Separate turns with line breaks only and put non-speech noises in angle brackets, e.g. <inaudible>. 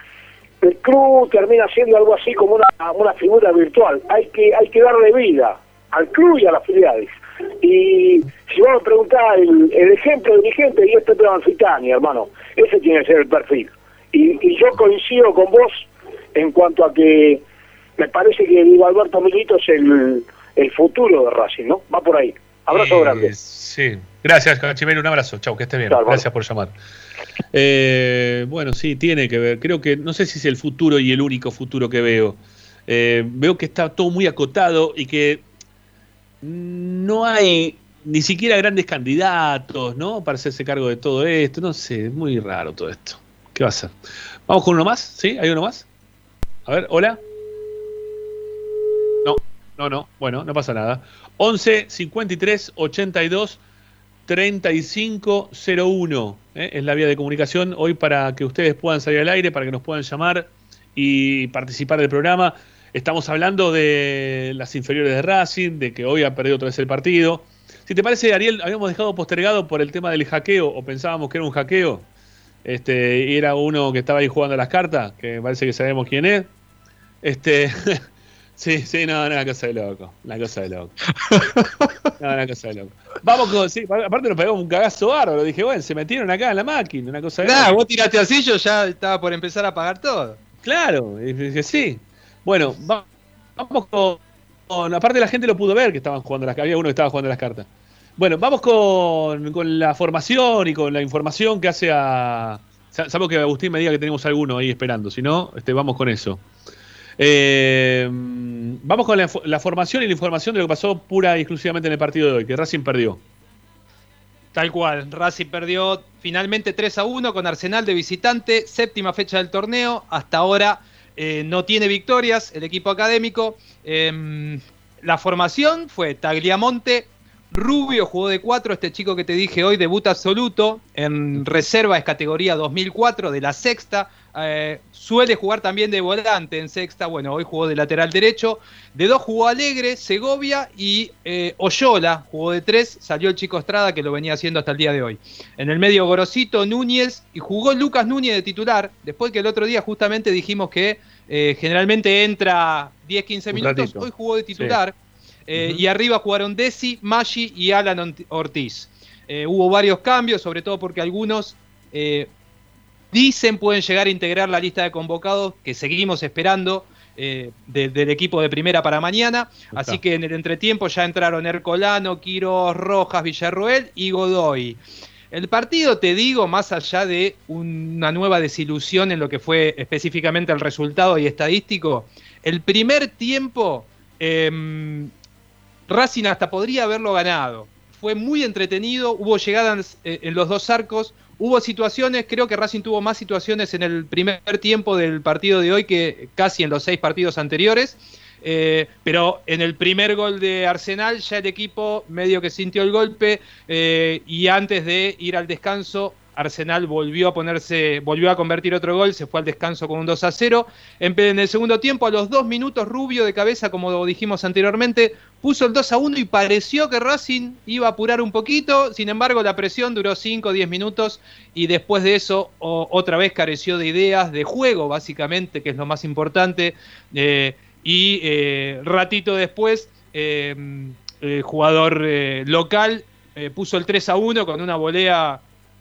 el club termina siendo algo así como una, una figura virtual. Hay que, hay que darle vida al club y a las filiales. Y si vos me preguntás el, el ejemplo dirigente, y es Pedro Anfitani, hermano, ese tiene que ser el perfil. Y, y yo coincido con vos en cuanto a que me parece que Diego Alberto Milito es el, el futuro de Racing, ¿no? Va por ahí. Abrazo
Eh,
grande.
Sí, gracias, Cachimero. Un abrazo. Chau, que esté bien. Gracias por llamar. Eh, bueno, sí, tiene que ver. Creo que no sé si es el futuro y el único futuro que veo. Eh, veo que está todo muy acotado y que no hay ni siquiera grandes candidatos, ¿no? Para hacerse cargo de todo esto. No sé, es muy raro todo esto. ¿Qué va a ser? Vamos con uno más, ¿sí? ¿Hay uno más? A ver, hola. No, no, no. Bueno, no pasa nada. 11 53 82 3501. ¿eh? Es la vía de comunicación hoy para que ustedes puedan salir al aire, para que nos puedan llamar y participar del programa. Estamos hablando de las inferiores de Racing, de que hoy ha perdido otra vez el partido. Si te parece, Ariel, habíamos dejado postergado por el tema del hackeo, o pensábamos que era un hackeo, este, y era uno que estaba ahí jugando las cartas, que parece que sabemos quién es. Este, <laughs> sí, sí, no, no, una cosa de loco, una cosa de loco. <laughs> No, una cosa de loco. Vamos con, sí, aparte nos pegamos un cagazo bárbaro, dije, bueno, se metieron acá en la máquina, una cosa de
Nada, vos tiraste así, yo ya estaba por empezar a pagar todo.
Claro, y dije, sí. Bueno, vamos con, Aparte la gente lo pudo ver que estaban jugando las Había uno que estaba jugando las cartas. Bueno, vamos con, la formación y con la información que hace a. Sabemos que Agustín me diga que tenemos alguno ahí esperando. Si no, este, vamos con eso. Eh, vamos con la, formación y la información de lo que pasó pura y exclusivamente en el partido de hoy, que Racing perdió.
Tal cual, Racing perdió finalmente 3 a 1 con Arsenal de visitante, séptima fecha del torneo. Hasta ahora eh, no tiene victorias el equipo académico. Em, la formación fue Tagliamonte, Rubio jugó de 4, este chico que te dije hoy, debut absoluto, en reserva es categoría 2004 de la sexta, eh, suele jugar también de volante en sexta, bueno, hoy jugó de lateral derecho, de 2 jugó Alegre, Segovia y eh, Oyola, jugó de 3, salió el chico Estrada que lo venía haciendo hasta el día de hoy. En el medio Gorosito, Núñez y jugó Lucas Núñez de titular, después que el otro día justamente dijimos que eh, generalmente entra 10-15 minutos, hoy jugó de titular. Eh, y arriba jugaron Desi, Maggi y Alan Ortiz. Eh, hubo varios cambios, sobre todo porque algunos eh, dicen pueden llegar a integrar la lista de convocados que seguimos esperando del equipo de primera para mañana. Así que en el entretiempo ya entraron Ercolano, Quiroz, Rojas, Villarroel y Godoy. El partido, te digo, más allá de una nueva desilusión en lo que fue específicamente el resultado y estadístico, el primer tiempo em, Racing hasta podría haberlo ganado. Fue muy entretenido, hubo llegadas eh, en los dos arcos, hubo situaciones, creo que Racing tuvo más situaciones en el primer tiempo del partido de hoy que casi en los seis partidos anteriores. Eh, pero en el primer gol de Arsenal ya el equipo medio que sintió el golpe eh, y antes de ir al descanso Arsenal volvió a ponerse, volvió a convertir otro gol, se fue al descanso con un 2 a 0. En, el segundo tiempo, a los dos minutos, Rubio de cabeza, como dijimos anteriormente, puso el 2 a 1 y pareció que Racing iba a apurar un poquito. Sin embargo, la presión duró 5 o 10 minutos y después de eso, otra vez careció de ideas, de juego, básicamente, que es lo más importante. Eh, y eh, ratito después, eh, el jugador local puso el 3 a 1 con una volea